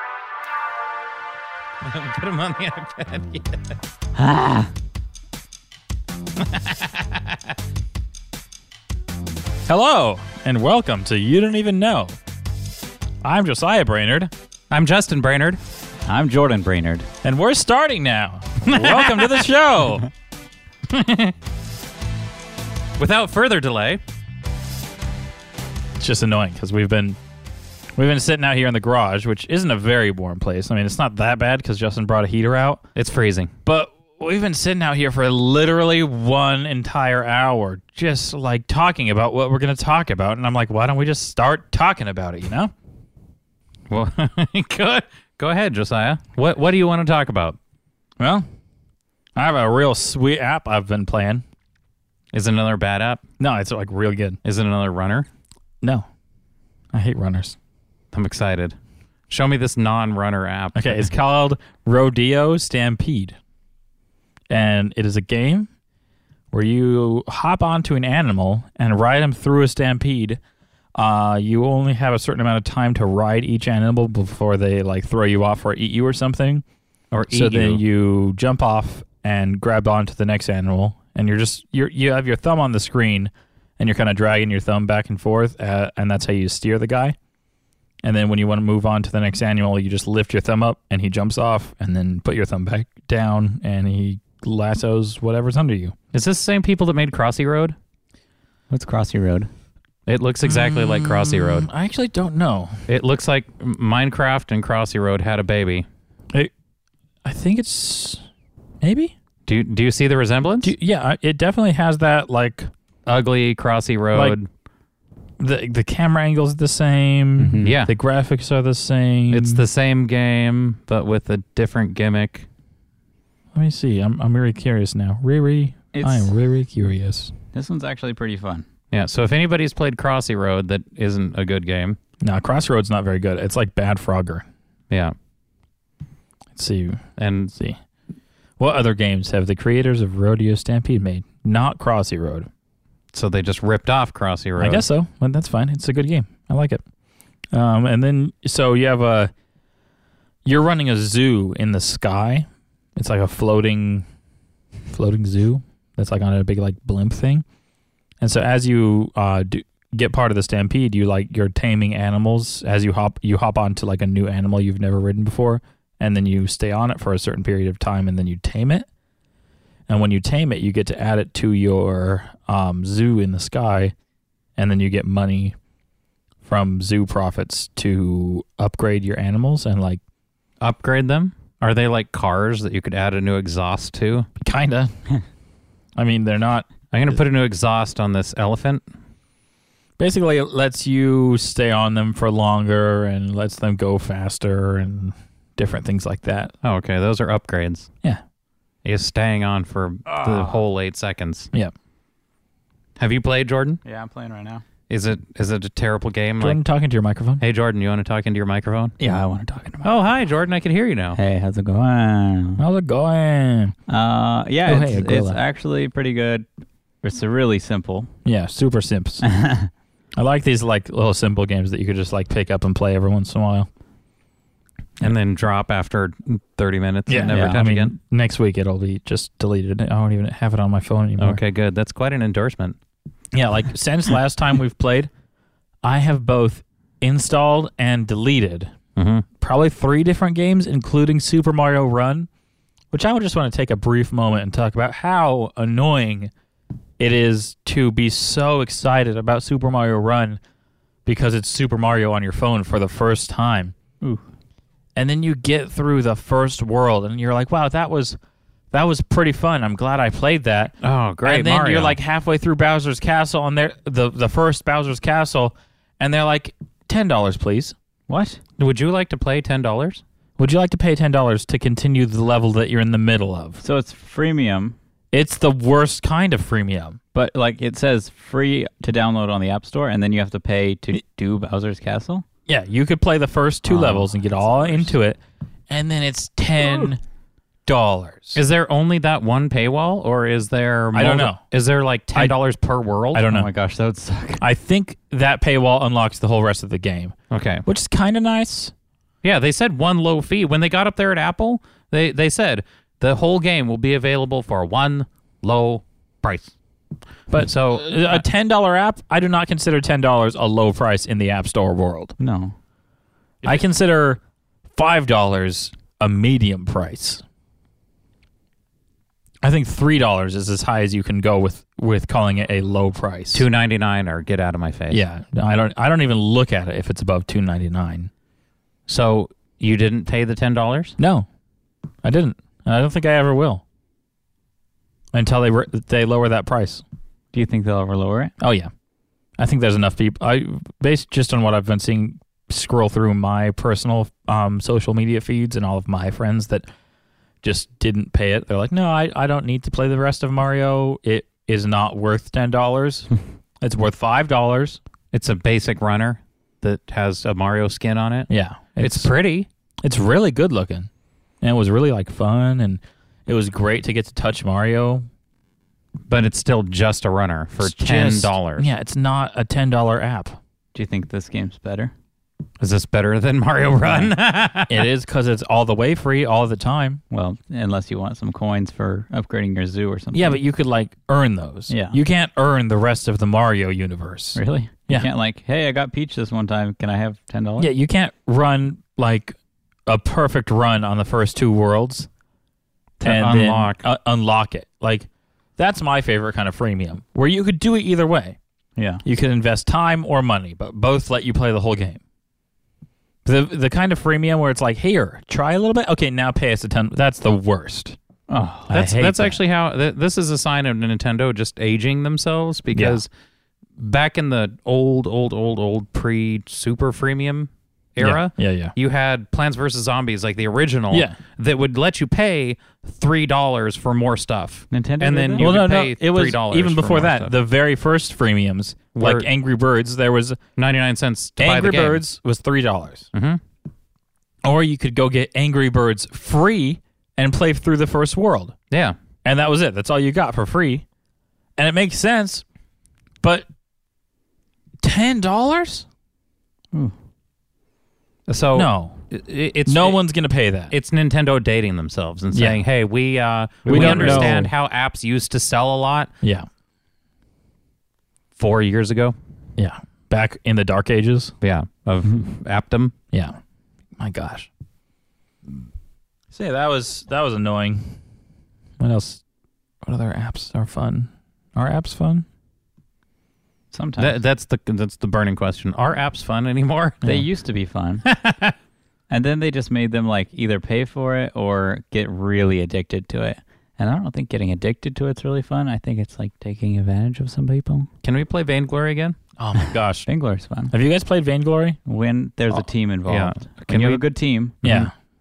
him on the iPad. Yeah. Ah. Hello, and welcome to You Don't Even Know. I'm Josiah Brainerd, I'm Justin Brainerd. I'm Jordan Brainerd. and we're starting now. welcome to the show. Without further delay, It's just annoying because we've been we've been sitting out here in the garage, which isn't a very warm place. I mean, it's not that bad because Justin brought a heater out, it's freezing. but we've been sitting out here for literally one entire hour, just like talking about what we're gonna talk about. And I'm like, why don't we just start talking about it? You know? Well, go, go ahead, Josiah. What What do you want to talk about? Well, I have a real sweet app I've been playing. Is it another bad app? No, it's like real good. Is it another runner? No, I hate runners. I'm excited. Show me this non-runner app. Okay, it's called Rodeo Stampede. And it is a game where you hop onto an animal and ride him through a stampede. Uh, you only have a certain amount of time to ride each animal before they like throw you off or eat you or something. or so eat then you. you jump off and grab onto the next animal, and you're just you are you have your thumb on the screen, and you're kind of dragging your thumb back and forth, uh, and that's how you steer the guy. And then when you want to move on to the next animal, you just lift your thumb up, and he jumps off, and then put your thumb back down, and he lassos whatever's under you. Is this the same people that made Crossy Road? What's Crossy Road? It looks exactly like Mm. Crossy Road. Mm, I actually don't know. It looks like M- Minecraft and Crossy Road had a baby. I, I think it's maybe. Do you, Do you see the resemblance? Do, yeah, I- it definitely has that like Ugly Crossy Road. the the camera angle's the same. Yeah. The graphics are the same. It's the same game, but with a different gimmick. Let me see. I'm I'm really curious now. Riri, I It's- am really curious. This one's actually pretty fun. Yeah. So if anybody's played Crossy Road, that isn't a good game. No, Crossroads not very good. It's like Bad Frogger. Yeah. Let's see. And Let's see. What other games have the creators of Rodeo Stampede made? Not Crossy Road. so they just ripped off Crossy Road. I guess so. Well, that's fine. It's a good game. I like it. Um, and then so you have a you're running a zoo in the sky. It's like a floating floating zoo that's like on a big like blimp thing. And so as you uh, do, get part of the stampede, you like you're taming animals as you hop you hop onto like a new animal you've never ridden before, and then you stay on it for a certain period of time, and then you tame it. And when you tame it, you get to add it to your um, zoo in the sky, and then you get money from zoo profits to upgrade your animals and like Upgrade them. Are they like cars that you could add a new exhaust to? kinda. I mean, they're not I'm gonna put a new exhaust on this elephant. basically it lets you stay on them for longer and lets them go faster and different things like that. Oh, okay. Those are upgrades. Yeah. He's staying on for the whole eight seconds. Yeah. Have you played Jordan? Yeah, I'm playing right now. Is it is it a terrible game? Jordan, Like, talking to your microphone. hey Jordan, you want to talk into your microphone? Yeah, I want to talk into my. Oh, hi Jordan. I can hear you now. Hey, how's it going? How's it going? Uh, yeah, Oh, it's, hey, a it's gorilla. actually pretty good. It's really simple. Yeah, super simps. I like these like little simple games that you could just like pick up and play every once in a while. And then drop after 30 minutes and never yeah. touch I mean, again. next week it'll be just deleted. I don't even have it on my phone anymore. Okay, good. That's quite an endorsement. Yeah, like since last time we've played, I have both installed and deleted Mm-hmm. probably three different games, including Super Mario Run, which I would just want to take a brief moment and talk about how annoying it is to be so excited about Super Mario Run because it's Super Mario on your phone for the first time. Ooh. And then you get through the first world and you're like, wow, that was that was pretty fun. I'm glad I played that. Oh, great. And then Mario. you're like halfway through Bowser's Castle, and they're the the first Bowser's Castle, and they're like ten dollars, please. What? would you like to play $10? Would you like to pay ten dollars to continue the level that you're in the middle of? So it's freemium, It's the worst kind of freemium. but like it says free to download on the App Store, and then you have to pay to do Bowser's Castle. Yeah, you could play the first two Oh, levels and get all into it, and then it's ten dollars. Is there only that one paywall or is there I don't multi- know. Is there like $10 per world? I don't Oh know. my gosh, that would suck. I think that paywall unlocks the whole rest of the game, Okay. which is kind of nice. Yeah, they said one low fee when they got up there at Apple. They they said the whole game will be available for one low price. But So a ten dollar app, I do not consider ten dollars a low price in the app store world. No. I consider five dollars a medium price. I think three dollars is as high as you can go with with calling it a low price. two ninety nine or get out of my face. yeah, I don't. I don't even look at it if it's above two ninety nine. So you didn't pay the ten dollars? No, I didn't. And I don't think I ever will. Until they re- they lower that price. Do you think they'll ever lower it? Oh yeah, I think there's enough people. I based just on what I've been seeing, scroll through my personal um, social media feeds and all of my friends that just didn't pay it. They're like, no, I, I don't need to play the rest of Mario. It is not worth ten dollars. it's worth five dollars. It's a basic runner that has a Mario skin on it. Yeah, It's, pretty. It's really good looking. And it was really like fun and it was great to get to touch Mario. But it's still just a runner for It's ten just- dollars. Yeah, it's not a ten dollar app. Do you think this game's better? Is this better than Mario Run? it is because it's all the way free all the time. Well, unless you want some coins for upgrading your zoo or something. Yeah, but you could like earn those. Yeah. You can't earn the rest of the Mario universe. really? Yeah. You can't like, hey, I got Peach this one time. Can I have ten dollars? Yeah, you can't run like a perfect run on the first two worlds To then, unlock. uh, unlock it. Like that's my favorite kind of freemium where you could do it either way. Yeah. You could invest time or money, but both let you play the whole game. The the kind of freemium where it's like, here, try a little bit. Okay, now pay us a ton. That's the worst. Oh, I That's hate that's that. actually how th- this is a sign of Nintendo just aging themselves because back in the old old old old pre Super Freemium era, Yeah, yeah. you had Plants vs Zombies like the original Yeah. that would let you pay three dollars for more stuff. Nintendo and did then that? you well, no, could no. pay It three was dollars even before that. The very first freemiums, Were- like Angry Birds, there was ninety nine cents to buy Angry the game. Birds was three dollars, Mhm. or you could go get Angry Birds free and play through the first world, Yeah, and that was it. That's all you got for free, and it makes sense, but ten dollars? so No, i- i- it's no Oh, it- one's gonna pay that. It's Nintendo dating themselves and Yeah. saying, "Hey, we uh, We we, don't understand know. how apps used to sell a lot yeah, four years ago." yeah. Back in the dark ages. Yeah, of Mm-hmm. Aptum. Yeah. My gosh. So yeah, that was that was annoying. What else? What other apps are fun? Are apps fun? Sometimes That, that's the that's the burning question. Are apps fun anymore? they used to be fun, and then they just made them like either pay for it or get really addicted to it. And I don't think getting addicted to it's really fun. I think it's like taking advantage of some people. Can we play Vainglory again? Oh my gosh. Bangler's fun Have you guys played Vainglory? when there's a team involved. yeah. When Can you we- have a good team? Yeah.